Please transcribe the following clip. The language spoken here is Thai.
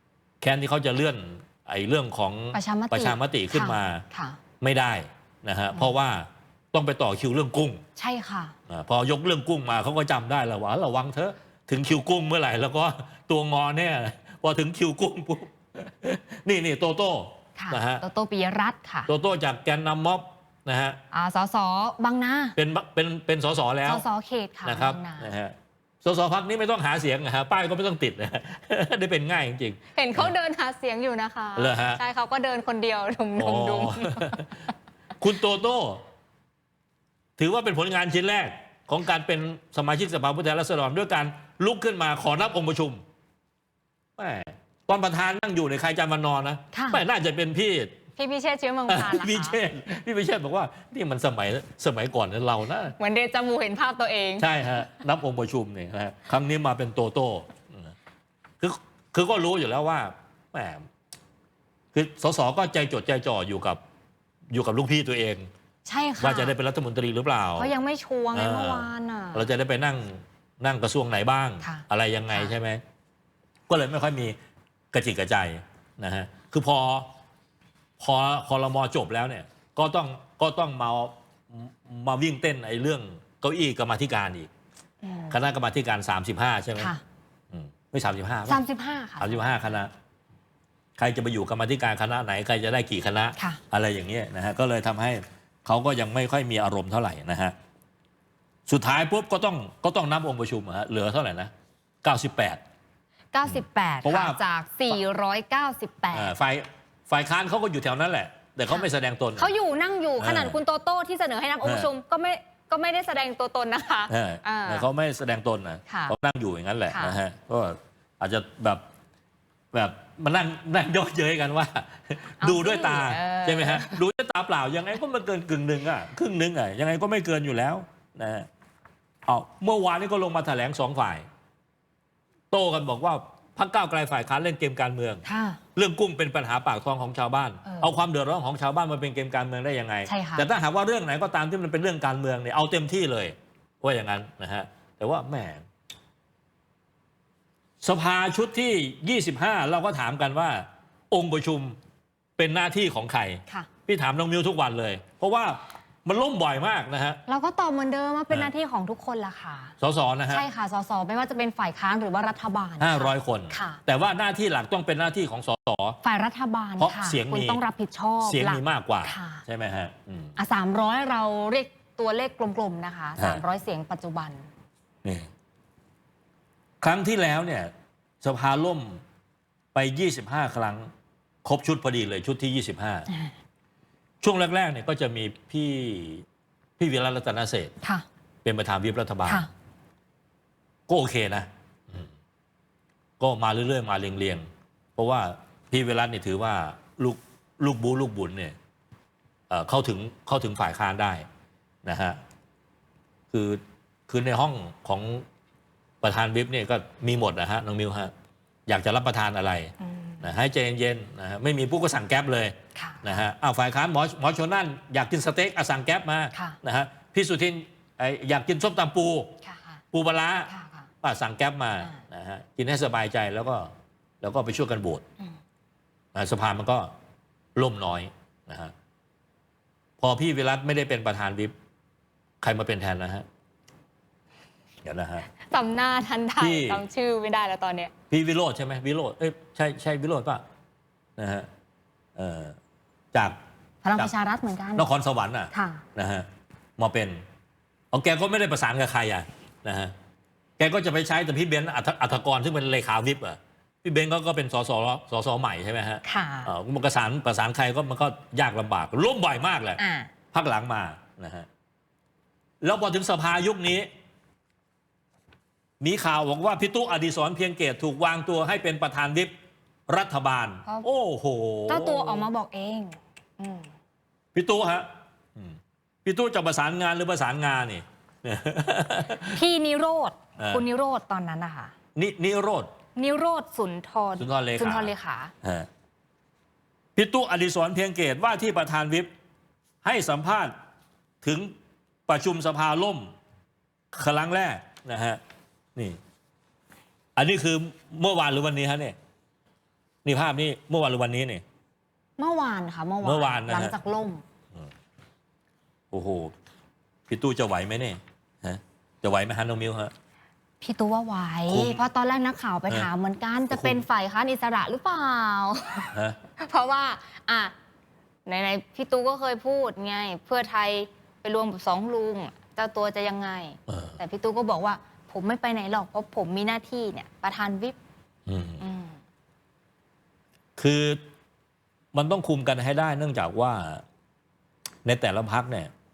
แค้นที่เขาจะเลื่อนไอ้เรื่องของประชามติประชามติขึ้นมาค่ะไม่ได้นะฮะเพราะว่าต้องไปต่อคิวเรื่องกุ้ง ใช่ค่ะอาพอยกเรื่องกุ้งมาเขาก็จำได้แล้วว่าระวังเถอะถึงคิวกุ้งเมื่อไหร่แล้วก็ตัวงอแน่ พอถึงคิวกุ้งปุ๊บนี่นี่โตโต้ค่ะนะฮะโตโตปิยรัตน์ค่ะ โตโต้จากแกนนำม็อบนะฮะอ่าสสบางนา เป็นเป็นเป็นสสแล้วสสเขตค่ะนะครับบางนานะฮะสสพักนี้ไม่ต้องหาเสียงนะฮะป้ายก็ไม่ต้องติดนะฮะได้เป็นง่ายจริง เห็นเขาเดินหาเสียงอยู่นะคะ เหรอฮะ ใช่เขาก็เดินคนเดียวดุมๆดุมดุมอ๋อคุณโตโต้ถือว่าเป็นผลงานชิ้นแรกของการเป็นสมาชิกสภาผู้แทนราษฎรด้วยการลุกขึ้นมาขอนับองค์ประชุม แหม่ตอนประธานนั่งอยู่ในยใครจะมานอนนะค่ะ ไม่น่าจะเป็นพี่พี่พิเชษฐ์เชื้อเมืองพานเหรอพี่คะเชษฐ์พี่พิเชษฐ์บอกว่านี่มันสมัยสมัยก่อนเรานะ เหมือนเดจามูเห็นภาพตัวเอง ใช่ฮะนับองค์ประชุมเนี่ยนะฮะครั้งนี้มาเป็นโตโต้คือคือก็รู้อยู่แล้วว่าแหมคือสสก็ใจจดใจจ่ออยู่กับ อยู่กับลูกพี่ตัวเอง ใช่ค่ะว่าจะได้เป็นรัฐมนตรีหรือเปล่า เขายังไม่ชัวร์ไงเออ เมื่อวานอะ เราจะได้ไปนั่งนั่งกระทรวงไหนบ้าง ค่ะอะไรยังไงค่ะ ใช่ไหม ก็เลยไม่ค่อยมีกระจิกกระใจนะฮะคือพอพอคอรมอจบแล้วเนี่ยก็ต้องก็ต้องมามาวิ่งเต้นไอ้เรื่องเก้าอี้กรรมาธิการอีกอืมคณะกรรมาธิการ 35 ใช่ไหมค่ะอืมไม่สามสิบห้าสามสิบห้าค่ะสามสิบห้าคณะ ใครจะไปอยู่กรรมาธิการคณะไหนใครจะได้กี่คณะค่ะอะไรอย่างเงี้ยนะฮะก็เลยทำให้เขาก็ยังไม่ค่อยมีอารมณ์เท่าไหร่นะฮะสุดท้ายปุ๊บก็ต้องก็ต้องนับองค์ประชุมอะฮะเหลือเท่าไหร่นะ98 98เพราะว่า ค่ะจาก อ่า498 ฝ่ายฝ่ายค้านเขาก็อยู่แถวนั้นแหละ แต่เขาไม่แสดงตน เขาอยู่นั่งอยู่เออขนาดคุณโตโต้ที่เสนอให้นับองค์ประชุมก็ไม่ก็ไม่ได้แสดงตัวตนนะคะ เอออ่าเขาไม่แสดงตนนะค่ะเขานั่งอยู่อย่างนั้นแหละค่ะ นะฮะก็อาจจะแบบแบบมานั่งนั่งย่อเย้ยกันว่า เอาดูด้วยตาสิเออ ใช่ไหมฮะดูด้วยตาเปล่ายังไงก็ไมาเกินกึ่งหนึ่งอะครึ่งหนึ่งอะยังไงก็ไม่เกินอยู่แล้วนะฮะเอาเมื่อวานนี้ก็ลงมาแถลงสองฝ่าย โต้กันบอกว่าพรรคก้าวไกลฝ่ายค้านเล่นเกมการเมือง ค่ะ เรื่องกุ้งเป็นปัญหาปากท้องของชาวบ้าน เออเอาความเดือดร้อนของชาวบ้านมาเป็นเกมการเมืองได้ยังไง ใช่ค่ะ แต่ถ้าหากว่าเรื่องไหนก็ตามที่มันเป็นเรื่องการเมืองเนี่ยเอาเต็มที่เลยว่าอย่างนั้นนะฮะแต่ว่าแหมสภาชุดที่ 25 เราก็ถามกันว่า องค์ประชุมเป็นหน้าที่ของใคร ค่ะ พี่ถามน้องมิวทุกวันเลย เพราะว่า มันล่มบ่อยมากนะฮะ เราก็ตอบเหมือนเดิมว่าเป็นเออหน้าที่ของทุกคนละค่ะ สสนะฮะใช่ค่ะ สส ไม่ว่าจะเป็นฝ่ายค้านหรือว่ารัฐบาลห้าร้อยคน ค่ะ แต่ว่าหน้าที่หลักต้องเป็นหน้าที่ของสส ฝ่ายรัฐบาลเพราะค่ะเสียงคุณมีต้องรับผิดชอบเสียงหลัมีมากกว่า ค่ะ ใช่ไหมฮะอืม อะสามร้อยเราเรียกตัวเลขกลมๆนะคะฮะ สามร้อยเสียงปัจจุบัน นี่ครั้งที่แล้วเนี่ย สภาล่มไป 25 ครั้ง ครบชุดพอดีเลยชุดที่ 25 ช่วงแรกๆเนี่ยก็จะมีพี่พี่วิรัตรัตนเศรษฐ์ค่ะ เป็นประธานวิปรัฐบาล ค่ะ ก็โอเคนะอืมก็มาเรื่อยๆ มาเรียงๆ เพราะว่าพี่วิรัตเนี่ยถือว่าลูกลูกบูลูกบุญเนี่ยเอ่อเข้าถึงเข้าถึงฝ่ายค้านได้นะฮะคือคือในห้องของประธานวิปเนี่ยก็มีหมดนะฮะน้องมิวฮะอยากจะรับประทานอะไร อืมนะให้ใจเย็นๆนะฮะไม่มีผู้ก็สั่งแก๊ปเลยค่ะ นะฮะอ้าวฝ่ายค้านหมอหมอชนนั่นอยากกินสเต็กอะสั่งแก๊ปมาค่ะนะฮะพี่สุทินไอ้อยากกินส้มตำปูค่ะค่ะปูปลาร้าค่ะค่ะป้าสั่งแก๊ปมาอ่านนะฮะกินให้สบายใจแล้วก็แล้วก็ไปช่วยกันโหวตอืมนะสภามันก็ล่มน้อยนะฮะพอพี่วิรัตไม่ได้เป็นประธานวิปใครมาเป็นแทนนะฮะเดี๋ยวนะฮะจำหน้าทันได้ที่จำชื่อไม่ได้แล้วตอนเนี้ยพี่วิโรธใช่ไหมวิโรธเอ้ยใช่ใช่วิโรธป่ะนะฮะเอ่อ จากพลังประชารัฐเหมือนกันนครสวรรค์น่ะค่ะนะฮะมาเป็นเอาแกก็ไม่ได้ประสานกับใครอะนะฮะแกก็จะไปใช้แต่พี่เบนซ์อัฐอัฐกรซึ่งเป็นเลขาวิปอะพี่เบนซ์ก็ก็เป็นสสสสใหม่ใช่ไหมฮะค่ะเอ่อมันประสานประสานใครก็มันก็ยากลำบากล่มบ่อยมากแหละอ่าพักหลังมานะฮะแล้วพอถึงสภายุคนี้ มีข่าวบอกว่าพี่ตู้อดีศรเพียงเกตถูกวางตัวให้เป็นประธานวิปรัฐบาลครับโอ้โหเจ้าตัวออกมาบอกเองอืม พี่ตู้ฮะอืมพี่ตู้จะประสานงานหรือประสานงานนี่พี่นิโรธเออคุณนิโรธตอนนั้นนะคะนินิโรธนิโรธสุนทรสุนทรเลขาสุนทรเลขาฮะพี่ตู้อดิศรเพียงเกตว่าที่ประธานวิปให้สัมภาษณ์ถึงประชุมสภาล่มครั้งแรกนะฮะนี่ อันนี้คือเมื่อวานหรือวันนี้ฮะเนี่ยนี่ภาพนี้เมื่อวานหรือวันนี้เนี่ย เมื่อวานค่ะเมื่อวานเมื่อวานนะฮะ หลังจากล่ม โอ้โห พี่ตู้จะไหวไหมเนี่ยฮะจะไหวไหมฮะน้องมิวฮะ พี่ตัวว่าไหวคุมเพราะตอนแรกนักข่าวไปเออถามเหมือนกันจะคุมเป็นฝ่ายค้านอิสระหรือเปล่า ฮะ เพราะว่า อะในในๆพี่ตูก็เคยพูดไง เพื่อไทยไปรวมกับสองลุงเจ้าตัวจะยังไง เออ แต่พี่ตูก็บอกว่า ผมไม่ไปไหนหรอกเพราะผมมีหน้าที่เนี่ย ประธานวิปอืม อืม คือ มันต้องคุมกันให้ได้ เนื่องจากว่าในแต่ละพักเนี่ย